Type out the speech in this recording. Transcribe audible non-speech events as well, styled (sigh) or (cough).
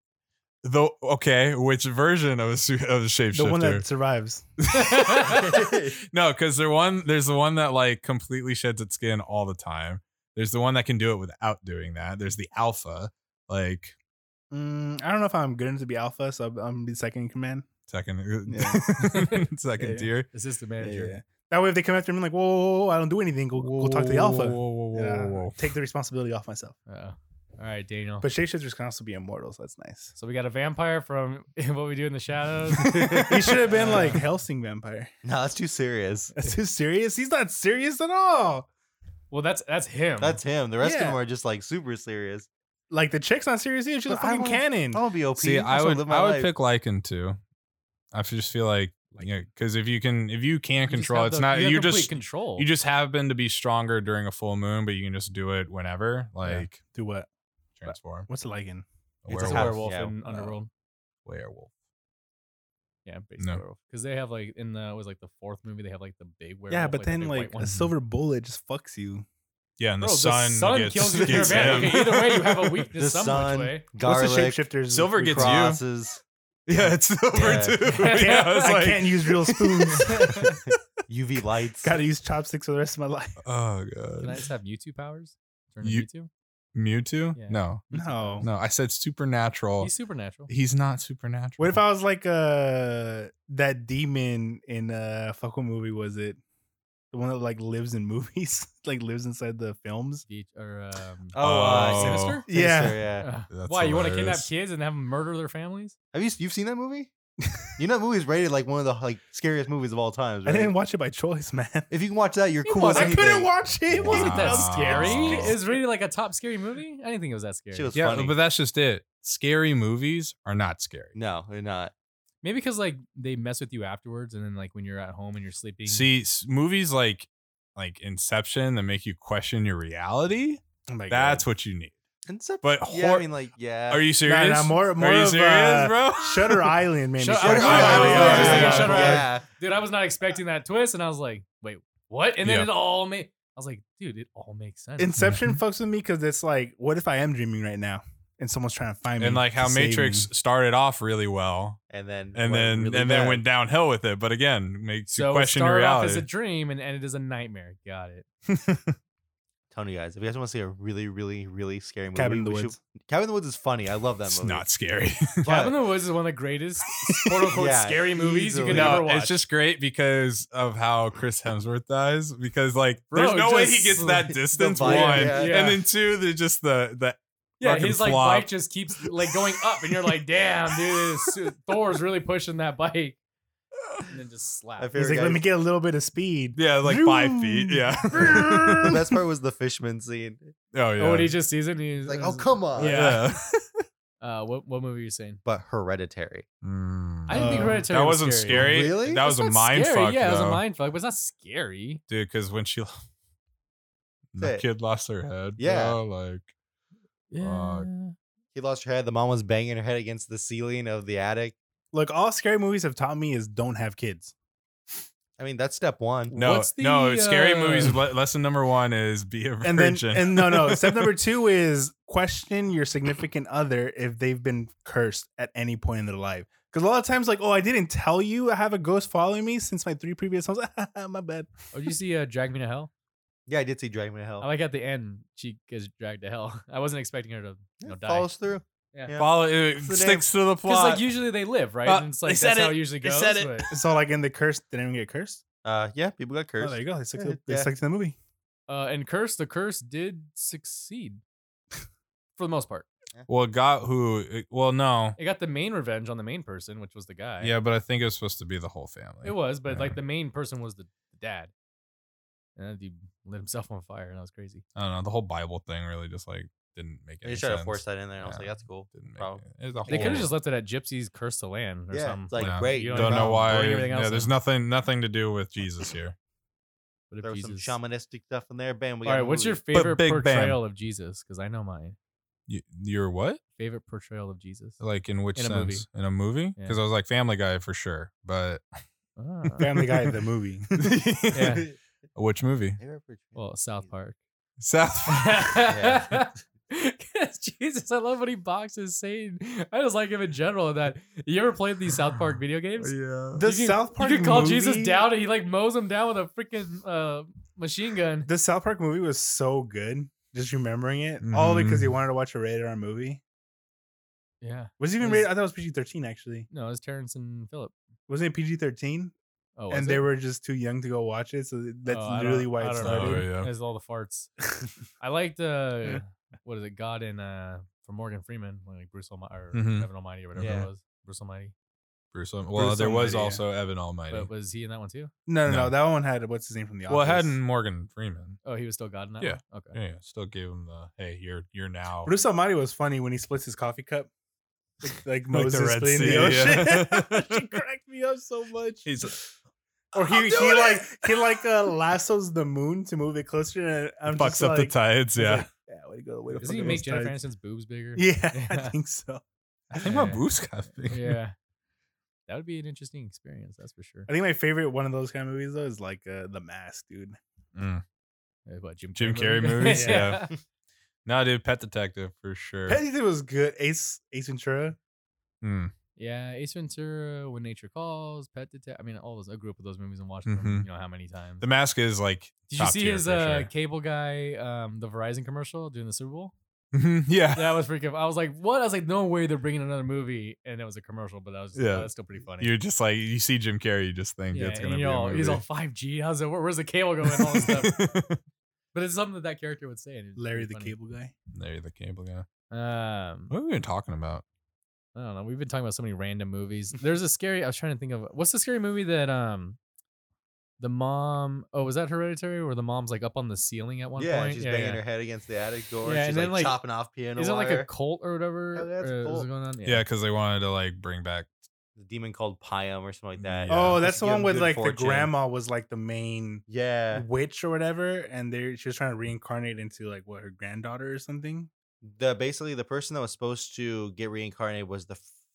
the okay, which version of a su- of a shapeshifter? The one that survives. (laughs) no, because there one there's the one that like completely sheds its skin all the time. There's the one that can do it without doing that. There's the alpha, like Mm, I don't know if I'm good enough to be alpha, so I'm, I'm gonna be second in command. second (laughs) Yeah. second Yeah. (laughs) tier. Assistant Yeah, manager. yeah. That way, if they come after me, I'm like, whoa, whoa, whoa, I don't do anything. Go, go talk to the alpha. Whoa, whoa, whoa, Yeah, whoa, whoa. Take the responsibility off myself. Uh-oh. All right, Daniel. But shapeshifters can also be immortal, so that's nice. (laughs) so we got a vampire from (laughs) What We Do in the Shadows. (laughs) Uh, he should have been (laughs) like Helsing vampire. (laughs) no, that's too serious. That's too serious. He's not serious at all. Well, that's that's him. That's him. The rest of them Um, Yeah. are just like super serious. Like the chick's not serious either. She's a But I fucking wanna- Oh. cannon. I don't be OP. See, I just I wanna would live my I would life. pick Lycan too. I f- just feel like because if you can if you can You just control, have it, it's the- not you have you complete just control. you just happen to be stronger during a full moon, but you can just do it whenever, like Do what? transform. What's it like in? A It's a it's a werewolf. werewolf Yeah. in Underworld. werewolf. Yeah, basically No. werewolf. Because they have like in the it was like the fourth movie they have like the big werewolf. Yeah, but the then big white like one. a silver bullet just fucks you. yeah, and the Bro, sun, sun gets, (laughs) kills you gets with your advantage. him. Okay, either way, you have (laughs) a weakness The some sun, which way. garlic, What's the shapeshifters? Silver gets you. crosses. (laughs) Yeah, it's silver Yeah. (laughs) too. I can't, Yeah, it's I like, can't use real spoons. (laughs) UV lights. Got to use chopsticks for the rest of my life. oh Can I god, just have Mewtwo powers? Turn You- to Mewtwo? Mewtwo? Yeah. No, No. no, I said supernatural. He's He's, supernatural. not supernatural. What if I was like uh that demon in uh fuck what movie was it? The one that like lives in (laughs) movies, like lives inside the films. Each- or, um, Oh, uh, Oh. Sinister? Yeah. Sinister, yeah. (laughs) Uh, That's why you want to kidnap hilarious. kids and have them murder their families? Have you you've seen that movie? (laughs) you know, that movie's rated like one of the like scariest movies of all time. I Right? didn't watch it by choice, (laughs) man. If you can watch that, you're It cool. as wasn't- I couldn't anything. watch it. It wasn't that Wow. Scary? (laughs) Oh. It was really like a top scary movie. I didn't think it was that scary. She was yeah, funny. but that's just it. Scary movies are not scary. no, they're not. Maybe because like they mess with you afterwards, and then like when you're at home and you're sleeping. See, s- movies like like Inception that make you question your reality. Oh my God. That's what you need. Inception. But yeah, hor- I mean, like, Uh, yeah. Are you serious? Nah, nah, more, more are you of, serious, uh, bro? (laughs) Shutter Island, man. Shutter You Shutter should- Island, yeah, yeah, yeah, yeah, Shutter yeah. dude, I was not expecting that twist, and I was like, wait, what? And then Yeah. it all made. I was like, dude, it all makes (laughs) sense. (laughs) Inception fucks with me because it's like, what if I am dreaming right now and someone's trying to find me? and like how to save Matrix me? started off really well, And then and went then really and bad. then went downhill with it. But again, makes so you question it your started off reality. as a dream and ended as a nightmare. Got (laughs) it. telling you guys, if you guys want to see a really, really, really scary (laughs) movie, Cabin in the we should- Woods. Cabin in the Woods is funny. I love that it's movie. not scary. But Cabin in the Woods is one of the greatest quote (laughs) unquote Yeah, scary movies you easily. can No, ever watch. it's just great because of how Chris Hemsworth dies. Because like, Bro, there's no way he just- gets (laughs) that distance. vibe, one, yeah. Yeah. and then two, they're just the the yeah, fucking his like flop. bike just keeps like going up, and you're like, damn, dude, this- Thor's really pushing that bike, and then (laughs) just I slap. feel- He's like, let me guys. get a little bit of speed. yeah, like five feet. Yeah. (laughs) (laughs) the oh best part was the fishman scene. yeah. Oh, and he just sees it. And he's It's like, oh come on. Yeah. yeah. Uh, what what movie are you saying? But Hereditary. I didn't think Uh, Hereditary Oh, that was wasn't scary. Really? That was That's a not mind scary. fuck. Yeah, it was a though. mind fuck, but it's not scary. dude. Because when she, (laughs) the That's it. kid lost her head. Yeah. bro, like Fuck. Oh, He lost her head. The mom was banging her head against the ceiling of the attic. Look, all scary movies have taught me is don't have kids. (laughs) I mean, that's step one. no, What's no. the, Scary uh, movies. Le- lesson number one is be a (laughs) and then virgin. and (laughs) no no step (laughs) number two is question your significant other if they've been cursed at any point in their life because a lot of times like oh i didn't tell you i have a ghost following me since my three previous homes (laughs) my bad Oh, did you see uh, Drag Me to Hell? Yeah, I did see Dragon to Hell. I like at the end she gets dragged to hell. (laughs) I wasn't expecting her to you know, It die. follows through. Yeah. Follow it It's the sticks to the Because plot. like usually they live, right? Uh, and it's like they said that's how it. it usually They goes. said it. but- so like in the curse did anyone get cursed Uh, yeah, people got oh cursed. there you go they stuck Eh, Yeah, to, they yeah. stuck to the (laughs) movie Uh, and curse, the curse did (laughs) succeed for the most part. well, got who? Well, no. It got the main revenge on the main person, which was the guy. Yeah, but I think it was supposed to be the whole family. it was, but yeah. like the main person was the dad, and that dude lit himself on fire, and that was crazy. I don't know. The whole Bible thing really just like didn't make any they should sense. have forced that in there. I was like, Yeah. that's cool. Didn't make Probably. it. It was a They could whole- have just left it at Gypsy's Curse to Land or Yeah, something. it's like, Yeah. great. You don't, don't know know. why. Bring everything Yeah, else there's in. nothing nothing to do with Jesus here. What if There was some Jesus- shamanistic stuff in there. Bam. We All got right, a what's your movie. favorite Big Bang. portrayal of Jesus? Because I know mine. You, you're what? Favorite portrayal of Jesus. Like in which In a movie. sense? In a movie? Yeah. Because I was like Family Guy for sure, but Ah. (laughs) family guy the movie (laughs) Yeah. which movie? Favorite portrayal Well, of South Jesus. Park. (laughs) South. Yeah. Because Jesus, I love what he boxes saying. I just like him in general. That you ever played these South Park (sighs) video games? yeah. the You can- south park you could call movie, Jesus down, and he like mows him down with a freaking uh, machine gun. the south park movie was so good just remembering it all because he Mm-hmm. Mhm. wanted to watch a rated r movie Yeah. was it even Is- rated? I thought it was PG thirteen. Actually, No, it was Terrence and Philip. wasn't it PG thirteen? Oh, was and it? they were just too young to go watch it. So th- that's Oh, I literally don't- why I it don't know. started. Oh, yeah. There's all the (laughs) farts. I liked uh, what is it? God and uh, from Morgan Freeman, like Bruce Almighty or Mhm. Evan Almighty or whatever Yeah. it was. Bruce Almighty. Bruce. Al- Well, Bruce there was Almighty, also Evan Almighty. But was he in that one too? No, no, no, No. That one had what's his name from the office. well, it had Morgan Freeman. Oh, he was still God in that Yeah. one? Okay. Yeah, yeah, still gave him the hey, you're you're now Bruce Almighty was funny when he splits his coffee cup, like, (laughs) like Like the Moses Red splitting Sea, the ocean. (laughs) yeah. she cracked me up so much. (sighs) He's or he I'm he doing like it! he like (laughs) uh, lassos the moon to move it closer, and I'm fucks just up the like- tides. I Yeah, was like, yeah, way to go. Way to Doesn't he fucking make those Jennifer tides." Aniston's boobs bigger? Yeah, (laughs) I (laughs) Yeah. think so. (laughs) I think (laughs) my Yeah. Bruce got (laughs) big. (laughs) yeah. That would be an interesting experience, that's for sure. I think my favorite one of those kind of movies though is like uh, The Mask, dude. Mm. Uh, What Jim Jim Carrey movie? movies? Yeah. No, dude, Pet Detective for sure. Pet Detective was good. Ace Ace Ventura. Mm. (laughs) Yeah, Ace Ventura, When Nature Calls, Pet Detective. I mean, all those. I grew up with those movies and watched them. Mhm. You know how many times? The mask is like. Did you top see tier his for uh, sure. cable guy, um, the Verizon commercial during the Super Bowl? Mhm, (laughs) yeah. That was freaking. I was like, what? I was like, no way, they're bringing another movie, and it was a commercial. But I was, just, yeah, Yeah. that's still pretty funny. You're just like you see Jim Carrey, you just think yeah, it's and gonna be you know, a movie. he's on 5G. How's it? Where, where's the cable going? All (laughs) this stuff. But it's something that that character would say. and it's Larry pretty the funny. Cable Guy. Larry the Cable Guy. Um, What have we been talking about? I don't know. We've been talking about so many random (laughs) movies. There's a scary. I was trying to think of what's the scary movie that um, the mom. Oh, was that Hereditary? Where the mom's like up on the ceiling at one yeah, point. she's banging her head against the attic door. Yeah, and and she's then, like, like, chopping off piano Is it like wire. a cult or whatever? Oh, that's or a is cult. going on? Yeah, because they wanted to like bring back. the demon called Pium or something like that. Yeah. Oh, Just that's the give one him with good like the fortune. grandma was like the main Yeah, witch or whatever, and they she was trying to reincarnate into like what her granddaughter or something. the basically the person that was supposed to get reincarnated was the f-